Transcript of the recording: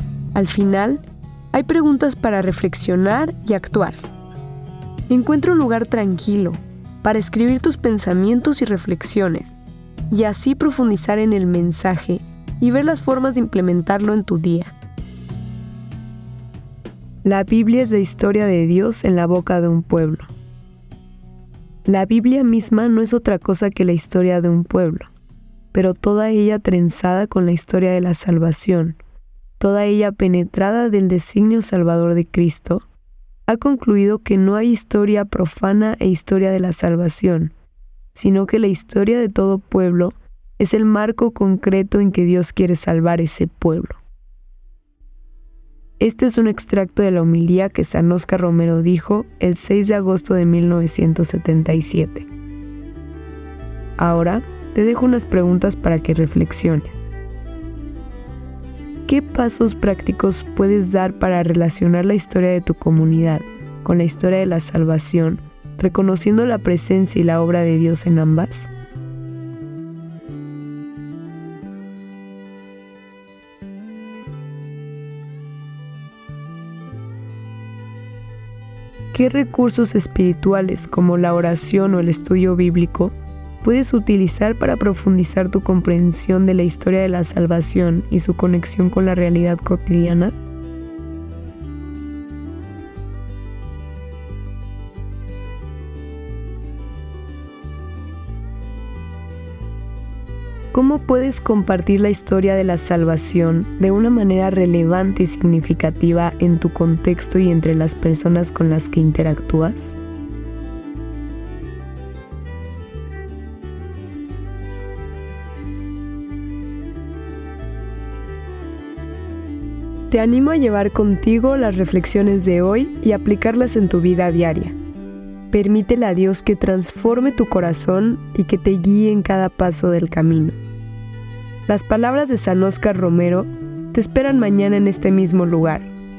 Al final, hay preguntas para reflexionar y actuar. Encuentra un lugar tranquilo para escribir tus pensamientos y reflexiones y así profundizar en el mensaje y ver las formas de implementarlo en tu día. La Biblia es la historia de Dios en la boca de un pueblo. La Biblia misma no es otra cosa que la historia de un pueblo, pero toda ella trenzada con la historia de la salvación, toda ella penetrada del designio salvador de Cristo, ha concluido que no hay historia profana e historia de la salvación, sino que la historia de todo pueblo es el marco concreto en que Dios quiere salvar ese pueblo. Este es un extracto de la homilía que San Oscar Romero dijo el 6 de agosto de 1977. Ahora te dejo unas preguntas para que reflexiones. ¿Qué pasos prácticos puedes dar para relacionar la historia de tu comunidad con la historia de la salvación, reconociendo la presencia y la obra de Dios en ambas? ¿Qué recursos espirituales como la oración o el estudio bíblico puedes utilizar para profundizar tu comprensión de la historia de la salvación y su conexión con la realidad cotidiana? ¿Cómo puedes compartir la historia de la salvación de una manera relevante y significativa en tu contexto y entre las personas con las que interactúas? Te animo a llevar contigo las reflexiones de hoy y aplicarlas en tu vida diaria. Permítele a Dios que transforme tu corazón y que te guíe en cada paso del camino. Las palabras de San Oscar Romero te esperan mañana en este mismo lugar.